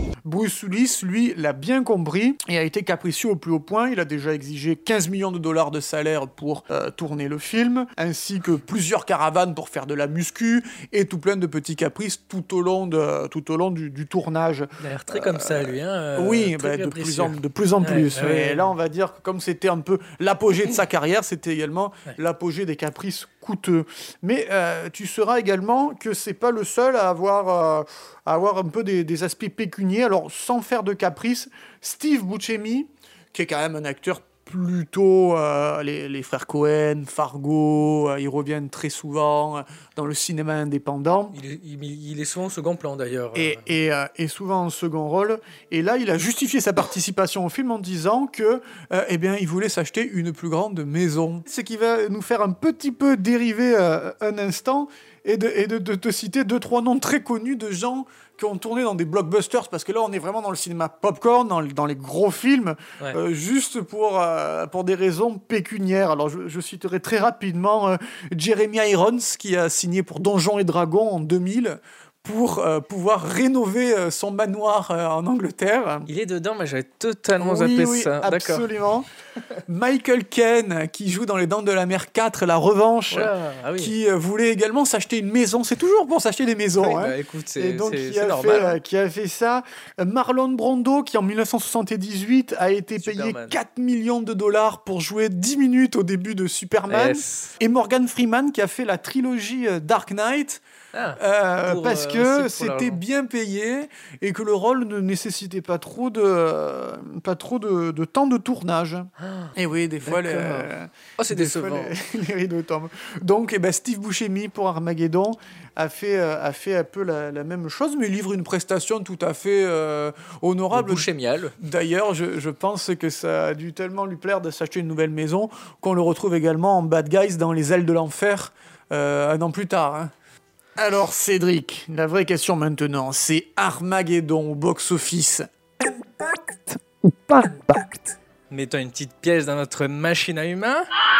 Bruce Willis, lui, l'a bien compris et a été capricieux au plus haut point. Il a déjà exigé 15 millions de dollars de salaire pour euh, tourner le film, ainsi que plusieurs caravanes pour faire de la muscu et tout plein de petits caprices tout au long, de, tout au long du, du tournage. Il a l'air très comme ça, lui. Hein, oui, euh, très bah, de, capricieux. plus en, de plus en Ouais, plus. ouais, ouais. Et là, on va dire que comme c'était un peu l'apogée de sa carrière, c'était également l'apogée des caprices coûteux. Mais euh, tu sauras également que c'est pas le seul à avoir, euh, à avoir un peu des, des aspects pécuniers. Alors, sans faire de caprices, Steve Buscemi, qui est quand même un acteur plutôt euh, les, les frères Cohen, Fargo, euh, ils reviennent très souvent euh, dans le cinéma indépendant Il est, il- il est souvent au second plan d'ailleurs. et, et, euh, et souvent en second rôle. Et là, il a justifié sa participation au film en disant que, euh, eh bien, il voulait s'acheter une plus grande maison. Ce qui va nous faire un petit peu dériver euh, un instant et de, et de- de te citer deux trois noms très connus de gens qui ont tourné dans des blockbusters parce que là, on est vraiment dans le cinéma popcorn, dans, le- dans les gros films, Ouais. euh, juste pour euh, pour des raisons pécuniaires. Alors, je, je citerai très rapidement euh, Jeremy Irons qui a signé pour Donjons et Dragons en 2000 pour euh, pouvoir rénover euh, son manoir euh, en Angleterre. Il est dedans, mais j'avais totalement oui, zappé oui, ça. D'accord. Absolument. Michael Ken, qui joue dans Les Dents de la Mer 4, La Revanche, Oula, ah oui. qui euh, voulait également s'acheter une maison. C'est toujours pour s'acheter des maisons. Oui, hein. bah, écoute, c'est- Et donc, c'est- qui c'est a, fait, normal. hein. euh, qui a fait ça. Euh, Marlon Brando, qui en 1978 a été payé 4 millions de dollars pour jouer 10 minutes au début de Superman. Yes. Et Morgan Freeman, qui a fait la trilogie euh, Dark Knight. Ah, Euh, pour, parce euh, que aussi pour c'était l'argent. bien payé et que le rôle ne nécessitait pas trop de, euh, pas trop de, de temps de tournage. et oui, des fois, les, Ah. d'accord. Oh, c'est des fois, décevant. les- les rideaux tombent. Donc, eh ben, Steve Buscemi pour Armageddon a fait, euh, a fait un peu la, la même chose, mais il livre une prestation tout à fait euh, honorable. Buscemial. D'ailleurs, je, je pense que ça a dû tellement lui plaire de s'acheter une nouvelle maison qu'on le retrouve également en Bad Guys dans Les Ailes de l'Enfer euh, un an plus tard. hein. Alors Cédric, la vraie question maintenant, c'est Armageddon au box-office. Mettons une petite pièce dans notre machine à humains.